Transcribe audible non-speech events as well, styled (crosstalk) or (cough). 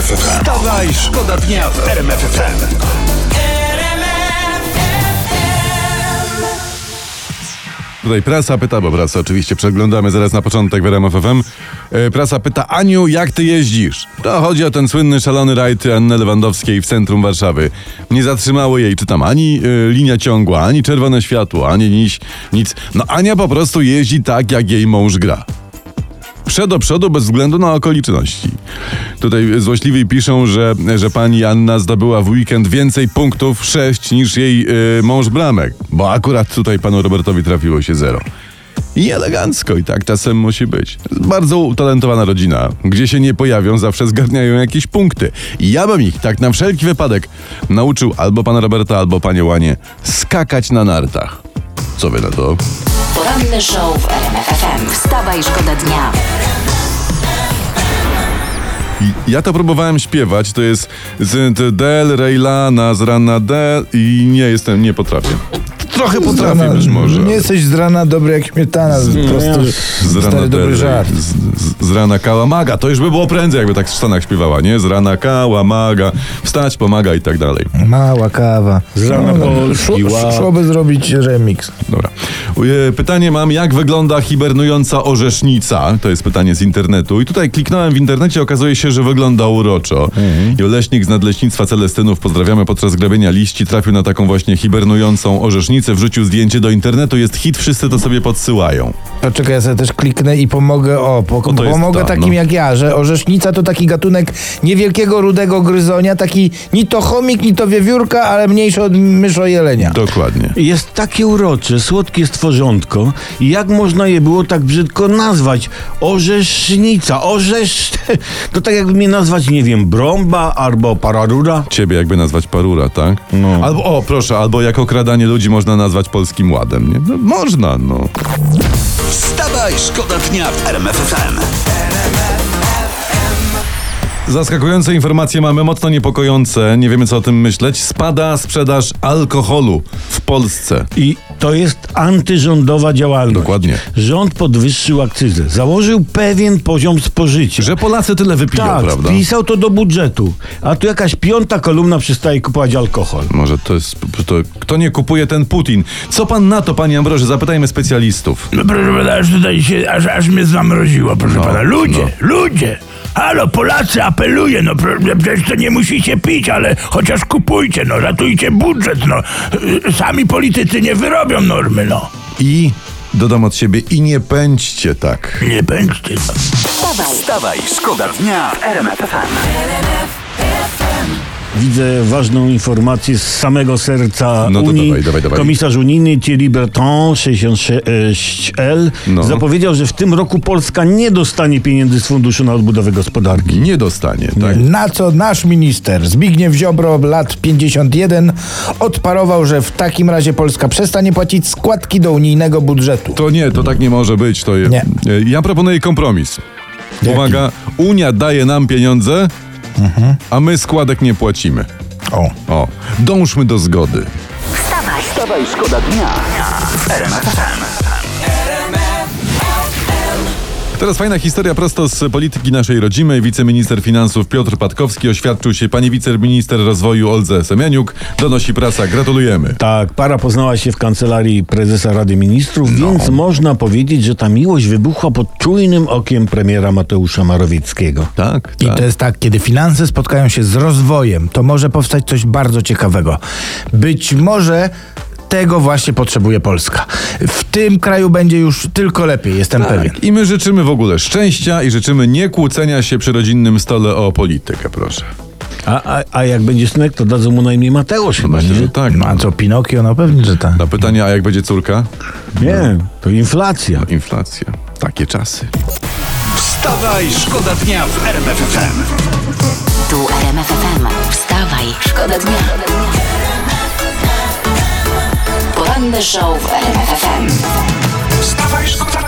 Wstawaj, szkoda dnia w RMF FM. Tutaj prasa pyta, bo prasa oczywiście przeglądamy zaraz na początek w RMF FM. E, Prasa pyta, Aniu, jak ty jeździsz? To chodzi o ten słynny szalony rajd Anny Lewandowskiej w centrum Warszawy. Nie zatrzymało jej, czy tam ani e, linia ciągła, ani czerwone światło, ani nic, nic. No Ania po prostu jeździ tak, jak jej mąż gra. Przed do przodu bez względu na okoliczności. Tutaj złośliwi piszą, że, że pani Anna zdobyła w weekend więcej punktów, sześć, niż jej y, mąż Bramek. Bo akurat tutaj panu Robertowi trafiło się zero. I elegancko, i tak czasem musi być. Bardzo utalentowana rodzina. Gdzie się nie pojawią, zawsze zgarniają jakieś punkty. I ja bym ich, tak na wszelki wypadek, nauczył albo pana Roberta, albo panią Łanie skakać na nartach. Co wy na to? Poranny show w RMF FM. Wstawaj, szkoda dnia. I Ja to próbowałem śpiewać, to jest z del, rejlana, z rana del i nie jestem, nie potrafię. Trochę potrafię być może. Nie jesteś z rana dobry jak śmietana. Po prostu Z rana stary dobry żart. z, z, z rana kałamaga, to już by było prędzej, jakby tak w Stanach śpiewała, nie? Z rana kałamaga, wstać, pomaga i tak dalej. Mała kawa. Z rana Polski szło, ład. szłoby zrobić remix. Dobra. Pytanie mam, jak wygląda hibernująca orzesznica? To jest pytanie z internetu. I tutaj kliknąłem w internecie, okazuje się, że wygląda uroczo. I leśnik z nadleśnictwa Celestynów, pozdrawiamy, podczas grabienia liści trafił na taką właśnie hibernującą orzesznicę, wrzucił zdjęcie do internetu, jest hit, wszyscy to sobie podsyłają. Poczekaj, ja sobie też kliknę i pomogę, o, po, No to pomogę ta, takim no. jak ja, że orzesznica to taki gatunek niewielkiego rudego gryzonia, taki ni to chomik, ni to wiewiórka, ale mniejszy od myszojelenia. Dokładnie. Jest takie urocze, słodkie stworzątko i jak można je było tak brzydko nazwać? Orzesznica, orzesz... (laughs) To tak jakby mnie nazwać, nie wiem, brąba albo pararura. Ciebie jakby nazwać parura, tak? No. Albo, o proszę, albo jak okradanie ludzi można nazwać polskim ładem, nie? No, można, no. Wstawaj, szkoda dnia w RMF FM. Zaskakujące informacje mamy, mocno niepokojące, nie wiemy co o tym myśleć. Spada sprzedaż alkoholu w Polsce. I to jest antyrządowa działalność. Dokładnie. Rząd podwyższył akcyzę, założył pewien poziom spożycia. Że Polacy tyle wypiją, tak, prawda? wpisał to do budżetu, a tu jakaś piąta kolumna przestaje kupować alkohol. Może to jest. To, kto nie kupuje, ten Putin. Co pan na to, panie Ambroży? Zapytajmy specjalistów. No proszę pana, aż tutaj się, aż, aż mnie zamroziło, proszę No, pana. Ludzie, no. ludzie! Halo, Polacy, apeluję, no przecież to nie musicie pić, ale chociaż kupujcie, no ratujcie budżet, no. Y, Sami politycy nie wyrobią normy, no. I dodam od siebie, i nie pędźcie tak. Nie pędźcie. No. Wstawaj, Wstawaj, szkoda dnia w RMF FM. Widzę ważną informację z samego serca No to Unii. dawaj, dawaj, dawaj. Komisarz unijny Thierry Breton, 66L, No. zapowiedział, że w tym roku Polska nie dostanie pieniędzy z Funduszu na odbudowę gospodarki. Nie dostanie, tak? Na co nasz minister Zbigniew Ziobro, lat 51, odparował, że w takim razie Polska przestanie płacić składki do unijnego budżetu. To nie, to tak nie może być. To je, Nie. Ja proponuję kompromis. Uwaga, Unia daje nam pieniądze, a my składek nie płacimy. O. O, dążmy do zgody. wstawaj, Wstawaj, szkoda dnia w RMF Teraz fajna historia prosto z polityki naszej rodzimej. Wiceminister finansów Piotr Patkowski oświadczył się pani wiceminister rozwoju Oldze Semianiuk. Donosi prasa. Gratulujemy. Tak, para poznała się w kancelarii prezesa Rady Ministrów, No. więc można powiedzieć, że ta miłość wybuchła pod czujnym okiem premiera Mateusza Morawieckiego. Tak, I tak. to jest tak, kiedy finanse spotkają się z rozwojem, to może powstać coś bardzo ciekawego. Być może tego właśnie potrzebuje Polska. W tym kraju będzie już tylko lepiej, jestem pewien. I my życzymy w ogóle szczęścia i życzymy nie kłócenia się przy rodzinnym stole o politykę, proszę. A, a, a jak będzie synek, to dadzą mu na imię Mateusz chyba, Myślę, nie? że tak. No a co, Pinokio? No pewnie, że tak. Na pytanie, a jak będzie córka? Nie, to inflacja. Inflacja. Takie czasy. Wstawaj, szkoda dnia w RMF FM. tu RMF FM. Wstawaj, szkoda dnia. Poranny show w RMF FM. Wstawaj, szkoda